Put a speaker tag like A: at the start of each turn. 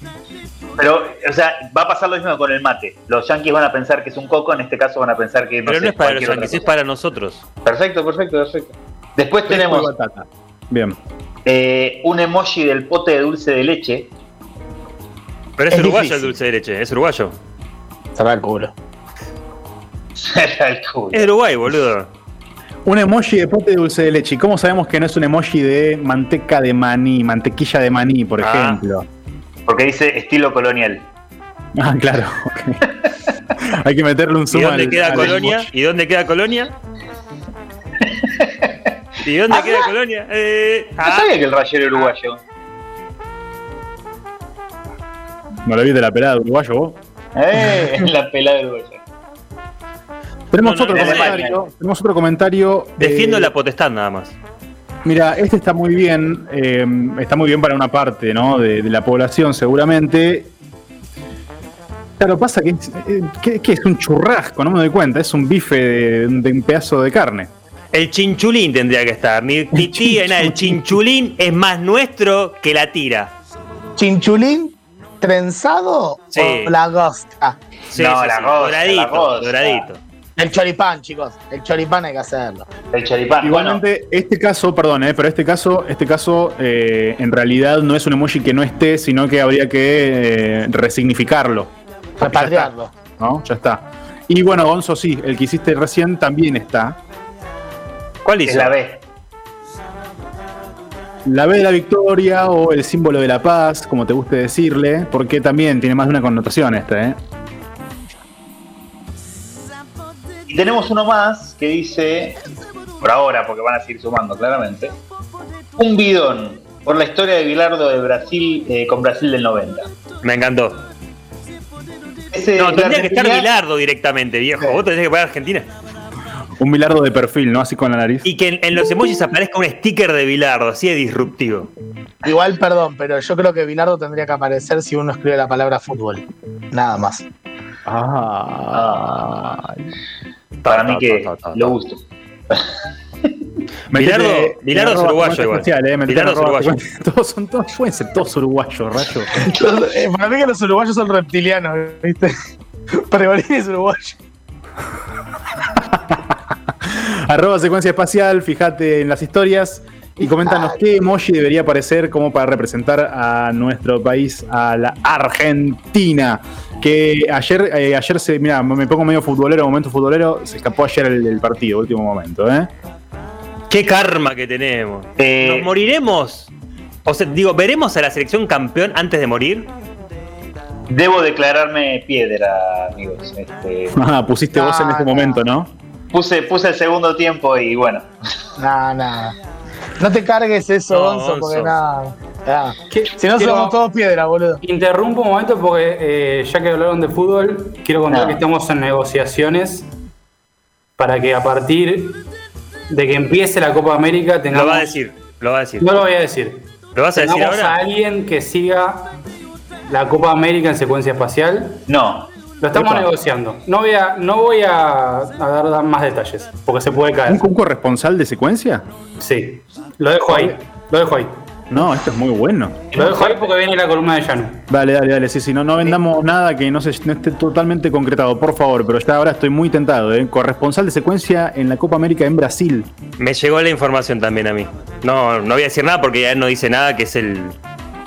A: Pero, o sea, va a pasar lo mismo con el mate. Los yanquis van a pensar que es un coco, en este caso van a pensar que no,
B: Pero
A: sé,
B: no es para los
A: cualquier otra
B: yanquis, es
A: cosa.
B: para nosotros.
A: Perfecto, perfecto, perfecto. Después
C: Fresco y
A: tenemos
C: batata. Bien.
A: eh, un emoji del pote de dulce de leche.
B: Pero es,
D: Es
B: uruguayo
D: difícil.
B: el dulce de leche, es uruguayo.
D: cerrar el culo.
A: Cerra el culo.
B: Es de Uruguay, boludo.
C: Un emoji de pote de dulce de leche. ¿Cómo sabemos que no es un emoji de manteca de maní, mantequilla de maní, por
B: Ah.
C: ejemplo?
A: Porque dice estilo colonial.
C: Ah, claro. ok. hay que meterle un
B: ¿Y
C: zoom
B: dónde
C: al-
B: queda
C: al
B: Colonia?
C: emoji.
B: ¿Y dónde queda Colonia? ¿Y dónde queda Colonia? Eh,
A: No
B: ah,
A: sabía que el rayero uruguayo.
C: ¿No lo viste la pelada de uruguayo vos?
B: Ah.
A: Eh, la pelada del uruguayo.
C: Tenemos,
B: No, no,
C: otro
A: no, no,
C: comentario, tenemos otro comentario.
B: defiendo
C: eh,
B: la potestad nada más.
C: Mira, este está muy bien. eh, está muy bien para una parte ¿no? de, de la población, seguramente. Claro, pasa que es, eh, que- que es un churrasco, no me doy cuenta. Es un bife de, de un pedazo de carne.
B: El chinchulín tendría que estar. Mi, mi tía, nada, el chinchulín es más nuestro que la tira.
D: Chinchulín, trenzado
B: Sí.
D: o la gosta.
B: Sí,
A: No,
B: sí,
A: la
B: sí,
A: rosa,
B: doradito,
A: la rosa.
B: doradito.
D: El choripán, chicos. El choripán hay que hacerlo.
A: El choripán.
C: Igualmente, este caso, perdón, eh, pero este caso, este caso eh, en realidad no es un emoji que no esté, sino que habría que eh, resignificarlo.
D: Repatriarlo.
C: ¿no? Ya está. Y bueno, Gonzo, sí, el que hiciste recién también está.
B: ¿Cuál
A: Bueno, es
B: hizo?
A: la B.
C: La B de la victoria o el símbolo de la paz, como te guste decirle, porque también tiene más de una connotación este, ¿eh?
A: Y tenemos uno más que dice, por ahora, porque van a seguir sumando claramente, un bidón por la historia de Bilardo de Brasil eh, con Brasil del 90.
B: Me encantó.
A: Ese
B: No,
A: de
B: tendría que estar
A: Argentina,
B: Bilardo directamente, viejo. Vos tendrías que pagar Argentina.
C: Un bilardo de perfil, ¿no? Así con la nariz.
B: Y que en, en los emojis aparezca un sticker de Bilardo, así de disruptivo.
D: Igual, perdón, pero yo creo que Bilardo tendría que aparecer si uno escribe la palabra fútbol. Nada más.
C: Ah.
A: Para mí que lo gusto.
C: Metete-
B: Bilardo- Bilardo es
C: arroba
B: uruguayo
C: cuenta
B: igual.
C: social, ¿eh? Metete
B: Bilardo es
C: arroba
B: uruguayo.
C: cuenta- Todos son todos, pueden ser todos uruguayos, rayo.
D: Eh, Para mí que los uruguayos son reptilianos, ¿viste? Pergolini es uruguayo.
C: arroba secuencia espacial, fíjate en las historias y coméntanos qué emoji debería aparecer como para representar a nuestro país, a la Argentina. Que ayer, eh, ayer se, mira, me pongo medio futbolero, momento futbolero, se escapó ayer el, el partido, último momento, ¿eh?
B: Qué karma que tenemos.
A: Eh,
B: ¿Nos moriremos? O sea, digo, ¿veremos a la selección campeón antes de morir?
A: Debo declararme piedra, amigos. Este,
C: Ah, pusiste vos en
D: Ah,
C: este
D: no.
C: momento, ¿no?
A: puse, puse el segundo tiempo y bueno.
D: No, no. No te cargues eso,
B: No,
D: Gonzo, porque
B: Gonzo.
D: nada. nada.
E: Que-
D: Si no,
E: quiero-
D: somos todos piedra, boludo.
E: Interrumpo un momento porque eh, ya que hablaron de fútbol, quiero contar
D: Ah.
A: No.
E: que estamos en negociaciones para que a partir de que empiece la Copa América tengamos.
B: Lo va a decir, lo va a decir.
E: No lo voy a decir.
B: ¿Lo vas a decir
E: Tengamos a
B: ahora?
E: alguien que siga la Copa América en secuencia espacial.
A: No.
E: Lo estamos
A: Epa.
E: negociando. No voy a, no voy a, a dar dar más detalles porque se puede
C: ¿Un,
E: caer.
C: un corresponsal de secuencia?
E: Sí. Lo dejo ahí. Lo dejo ahí.
C: No, esto es muy bueno.
E: Lo dejo ahí porque viene la columna de Llano.
C: Dale, dale, dale. Sí, sí, no, no vendamos nada que no, se, no esté totalmente concretado, por favor. Pero ya ahora estoy muy tentado, ¿eh? Corresponsal de secuencia en la Copa América en Brasil.
B: Me llegó la información también a mí. No, no voy a decir nada porque ya no dice nada, que es el.